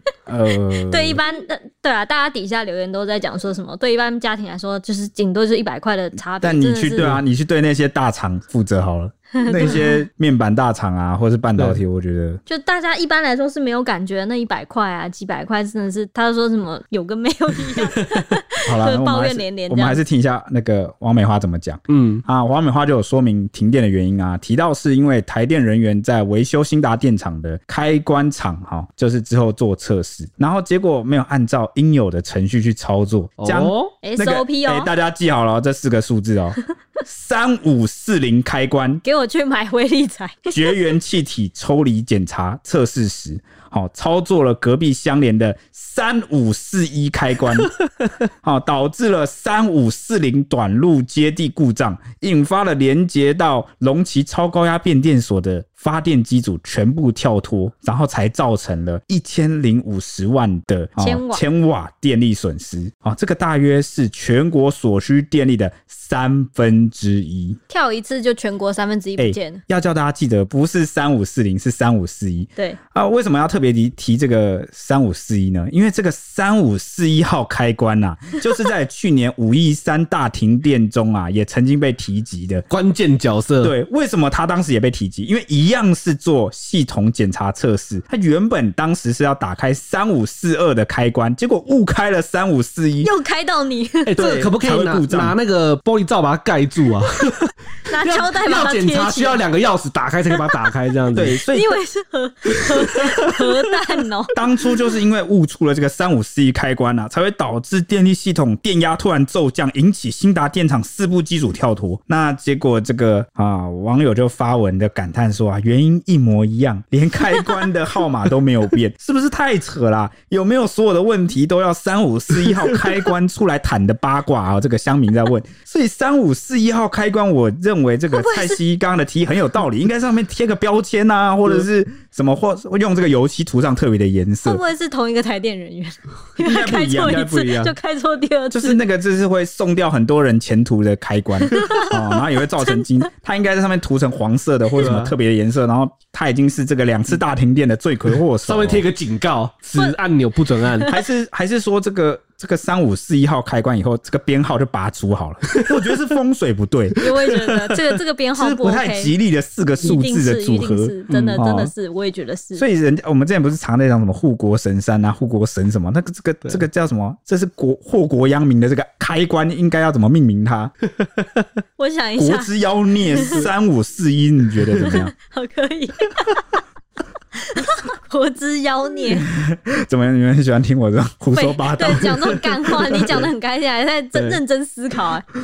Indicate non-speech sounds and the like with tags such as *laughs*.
呃，对，一般呃对啊，大家底下留言都在讲说什么，对一般家庭来说，就是顶多就是一百块的差别。但你真的去是对啊，你去对那些大厂负责好 *laughs* 了，那些面板大厂啊，或是半导体，我觉得就大家一般来说是没有感觉，那一百块啊，几百块真的是，他说什么有跟没有一样。好了，就是那我们 *laughs* 抱还怨是连连我这们样还是听一下那个王美花怎么讲。嗯，啊，王美花就有说明停电的原因啊，提到是因为台电人员在维修新达电厂的开关厂哈、就是之后做测试，然后结果没有按照应有的程序去操作，将哦， *laughs* 那个 SOP 哎哦，大家记好了哦这四个数字哦，三五四零开关给我去买威力彩， *laughs* 绝缘气体抽离检查测试时，好、操作了隔壁相连的三五四一开 *laughs* 关，好、导致了三五四零短路接地故障，引发了连接到龙旗超高压变电所的发电机组全部跳脱，然后才造成了一千零五十万的、哦千瓦千瓦电力损失，啊、这个大约是全国所需电力的三分之一。跳一次就全国三分之一不哎见了。要叫大家记得，不是三五四零，是三五四一对，啊。为什么要特别提提这个三五四一呢？因为这个三五四一号开关呐、就是在去年五一三大停电中啊，也曾经被提及的。关键角色，，对，为什么他当时也被提及？因为一样是做系统检查测试，他原本当时是要打开三五四二的开关，结果误开了三五四一，又开到 *laughs* 你哎，这个对可不可才以会拿故障拿那个玻璃罩把它盖住啊？拿要胶带把要它贴检查需起要来，两个钥匙打开才可以把它打开，这样子。对，，所以你以为是核核核弹哦、当初就是因为误触了这个三五四一开关啊，才会导致电力系统电压突然骤降，引起新达电厂四部机组跳脱。那结果这个啊，网友就发文的感叹说啊，原因一模一样，连开关的号码都没有变， *laughs* 是不是太扯啦、有没有所有的问题都要三五四一号开关出来谈的八卦啊？这个乡民在问，所以三五四一号开关，我认为这个蔡西刚刚的提很有道理，应该上面贴个标签啊，或者 *laughs* 是什么或用这个油漆涂上特别的颜色会不。会是同一个台电人员？*laughs* 因应为该不开一错样应该不次一样就开错第二就次，是那个，就是会送掉很多人前途的开 *laughs* 关哦，然后也会造成金，它应该在上面涂成黄色的或者什么特别的颜色，然后它已经是这个两次大停电的罪魁祸首。上面贴个警告，此按钮不准按。 *laughs* 还是还是说这个这个三五四一号开关以后，这个编号就拔出好了。 *laughs* 我觉得是风水不 *laughs* 对，我也觉得这个这个编就号是不 OK，太吉利的四个一数定字是的一组定合。是真的嗯真的哦是，我也觉得是。所以人家我们之前不是常在讲什么护国神山啊、护国神什么？那个这个这个叫什么？这是国祸国殃民的这个开关，应该要怎么命名 *laughs* 它？我想一国下，之妖孽三五四一，你觉得怎么样？ *laughs* *laughs* 好可以。 *laughs* 国之妖孽，怎么样？你们很喜欢听我这种胡说对八道？对，讲这种干话，你讲的很开心，还在真对认真思考啊。